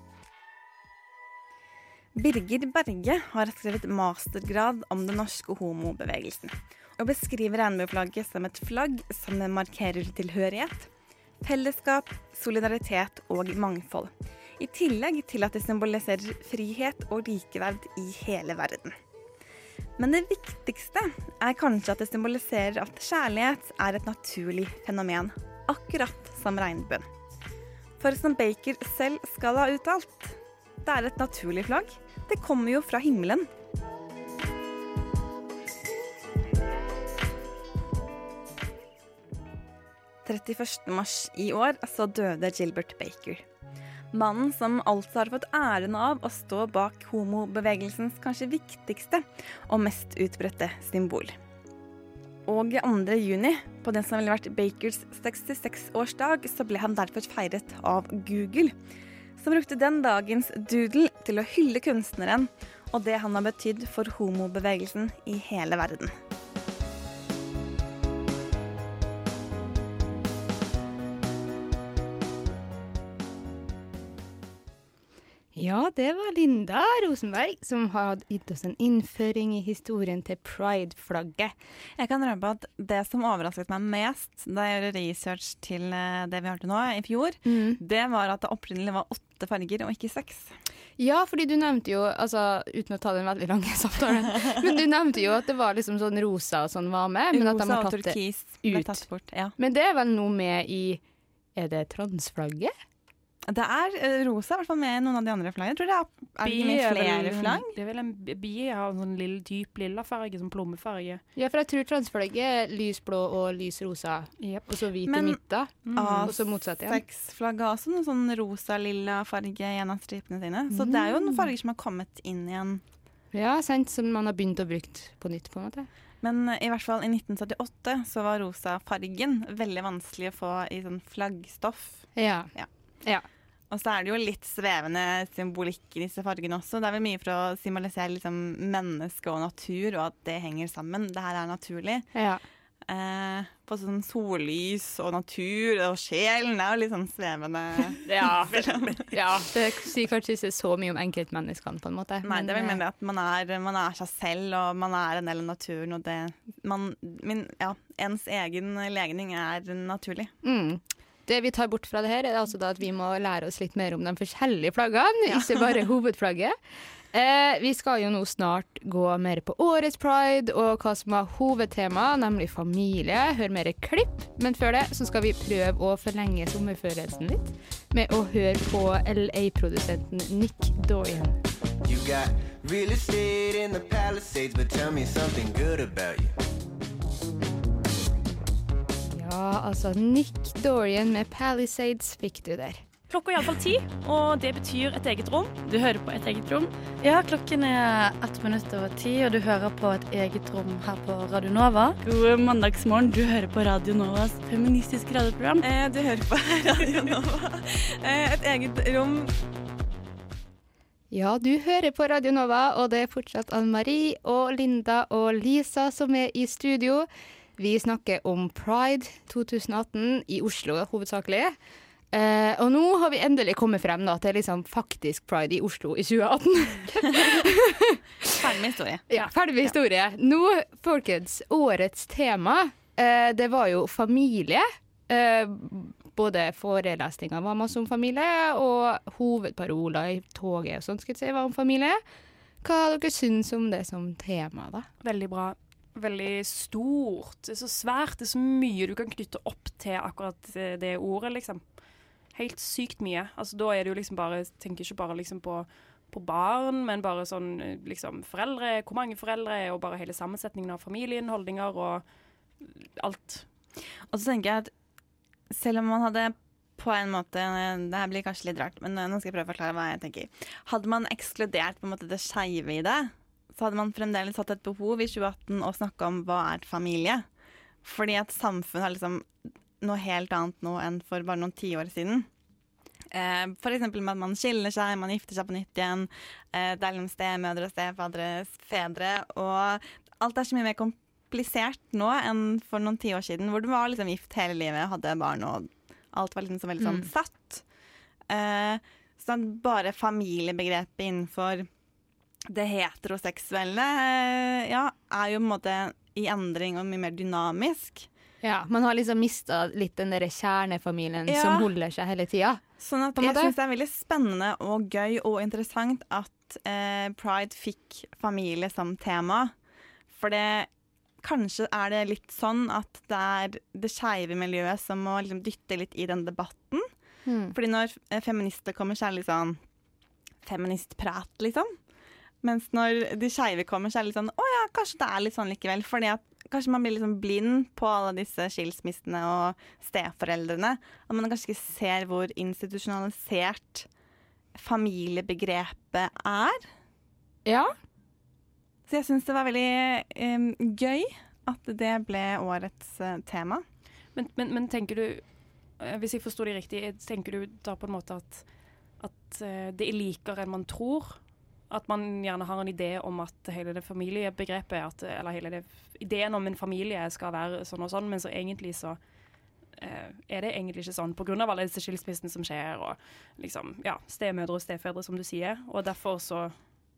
Birger Berge har skrevet mastergrad om den norske homobevegelsen, og beskriver regnbueflagget som et flagg som markerer tilhørighet, fellesskap, solidaritet og mangfold. I tillegg til at det symboliserer frihet og likeverd i hele verden. Men det viktigste er kanskje at det symboliserer at kjærlighet er et naturlig fenomen, akkurat som regnbuen. For som Baker selv skal ha uttalt, det er et naturlig flagg. Det kommer jo fra himmelen. 31. mars i år så døde Gilbert Baker. Mannen som altså har fått æren av å stå bak homobevegelsens kanskje viktigste og mest utbredte symbol. Og 2. juni, på den som ville vært Bakers 66-årsdag, så ble han derfor feiret av Google, som brukte den dagens doodle til å hylle kunstneren og det han har betydd for homobevegelsen i hele verden. Ja, det var Linda Rosenberg som hadde gitt oss en innføring i historien til pride-flagget. Jeg kan røpe at det som overrasket meg mest da jeg gjorde research til eh, det vi hørte nå, i fjor, det var at det opprinnelig var åtte farger og ikke seks. Ja, fordi du nevnte jo, altså uten å ta den veldig lange samtalen, men du nevnte jo at det var liksom sånn rosa og sånn var med, men at de Rosa har tatt det ut. tatt bort. Ja. Men det er vel noe med i Er det transflagget? Det er eh, rosa, i hvert fall med noen av de andre flaggene. Jeg tror det er, er det ikke med flere flagg. Det er vel en bie har en sånn lille, dyp lilla farge, sånn plommefarge. Ja, for jeg tror transflagget er lysblå og lys rosa, og så hvit Men- i midten. Mm. Og så motsatt igjen. A6-flagget har også noen sånn rosa-lilla farge i en av stripene sine. Så det er jo noen farger som har kommet inn igjen. Ja, sant, som man har begynt å bruke på nytt, på en måte. Men eh, i hvert fall i 1978 så var rosa fargen veldig vanskelig å få i sånn flaggstoff. Ja. Ja. ja. Og så er det jo litt svevende symbolikk i disse fargene også. Det er vel mye for å symbolisere liksom menneske og natur, og at det henger sammen. Det her er naturlig. Ja. Eh, på sånn sollys og natur og sjelen. Det er jo litt sånn svevende. Ja, ja, det sier kanskje ikke så mye om enkeltmenneskene, på en måte. Nei, det vil vel eh, at man er, man er seg selv, og man er en del av naturen, og det man, min, Ja, ens egen legning er naturlig. Mm. Det vi tar bort fra det her, er altså da at vi må lære oss litt mer om de forskjellige flaggene, ikke bare hovedflagget. Eh, vi skal jo nå snart gå mer på årets pride og hva som var hovedtema, nemlig familie. Hør mer klipp. Men før det så skal vi prøve å forlenge sommerfølelsen litt med å høre på LA-produsenten Nick Dorian. You got real estate in the Palisades, but tell me something good about you. Ja, altså Nick Dorian med Palisades fikk du der. Klokka er iallfall ti, og det betyr et eget rom. Du hører på Et eget rom? Ja, klokken er ett minutt over ti, og du hører på Et eget rom her på Radio Nova. God mandagsmorgen, du hører på Radio Novas feministiske radioprogram. Eh, du hører på Radio Nova. Eh, et eget rom. Ja, du hører på Radio Nova, og det er fortsatt Anne Marie og Linda og Lisa som er i studio. Vi snakker om Pride 2018 i Oslo hovedsakelig. Uh, og nå har vi endelig kommet frem da, til liksom faktisk pride i Oslo i 2018. Ferdig med historie. Ja, ferdig med historie. Nå, folkens, årets tema, uh, det var jo familie. Uh, både forelesninga var masse om familie, og hovedparoler i toget og sånn skal jeg si var om familie. Hva dere syns om det som tema, da? Veldig bra. Veldig stort. Det er så svært. Det er så mye du kan knytte opp til akkurat eh, det ordet, liksom. Helt sykt mye. Altså, da er det jo liksom bare Tenker ikke bare liksom på, på barn, men bare sånn eh, liksom foreldre, hvor mange foreldre, og bare hele sammensetningen av familien, holdninger og alt. Og så tenker jeg at selv om man hadde på en måte Det her blir kanskje litt rart, men nå skal jeg prøve å forklare hva jeg tenker. Hadde man ekskludert på en måte det skeive i det, så hadde man fremdeles hatt et behov i 2018 å snakke om hva er familie. Fordi at samfunnet har liksom noe helt annet nå enn for bare noen tiår siden. Eh, eksempel med at man skiller seg, man gifter seg på nytt igjen. Eh, det er liksom stemødre, stefadre, fedre. Og alt er så mye mer komplisert nå enn for noen tiår siden, hvor du var liksom gift hele livet, hadde barn og alt var liksom så veldig sånn Mm. satt. Eh, så bare familiebegrepet innenfor det heteroseksuelle eh, ja, er jo på en måte i endring og mye mer dynamisk. Ja, Man har liksom mista litt den derre kjernefamilien Ja. som holder seg hele tida. Sånn at jeg syns det er veldig spennende og gøy og interessant at eh, pride fikk familie som tema. For det Kanskje er det litt sånn at det er det skeive miljøet som må liksom dytte litt i den debatten. Mm. Fordi når eh, feminister kommer, så er det litt sånn feministprat, liksom. Mens når de skeive kommer, så er det litt sånn Å ja, kanskje det er litt sånn likevel. Fordi at kanskje man blir liksom blind på alle disse skilsmissene og steforeldrene. At man kanskje ikke ser hvor institusjonalisert familiebegrepet er. Ja. Så jeg syns det var veldig um, gøy at det ble årets uh, tema. Men, men, men tenker du, eh, hvis jeg forstår det riktig, tenker du da på en måte at, at eh, det er likere enn man tror? At man gjerne har en idé om at hele det familiebegrepet, at, eller hele det, ideen om en familie skal være sånn og sånn, men så egentlig så eh, er det egentlig ikke sånn pga. alle disse skilsmissene som skjer, og liksom, ja, stemødre og stefedre, som du sier. Og derfor så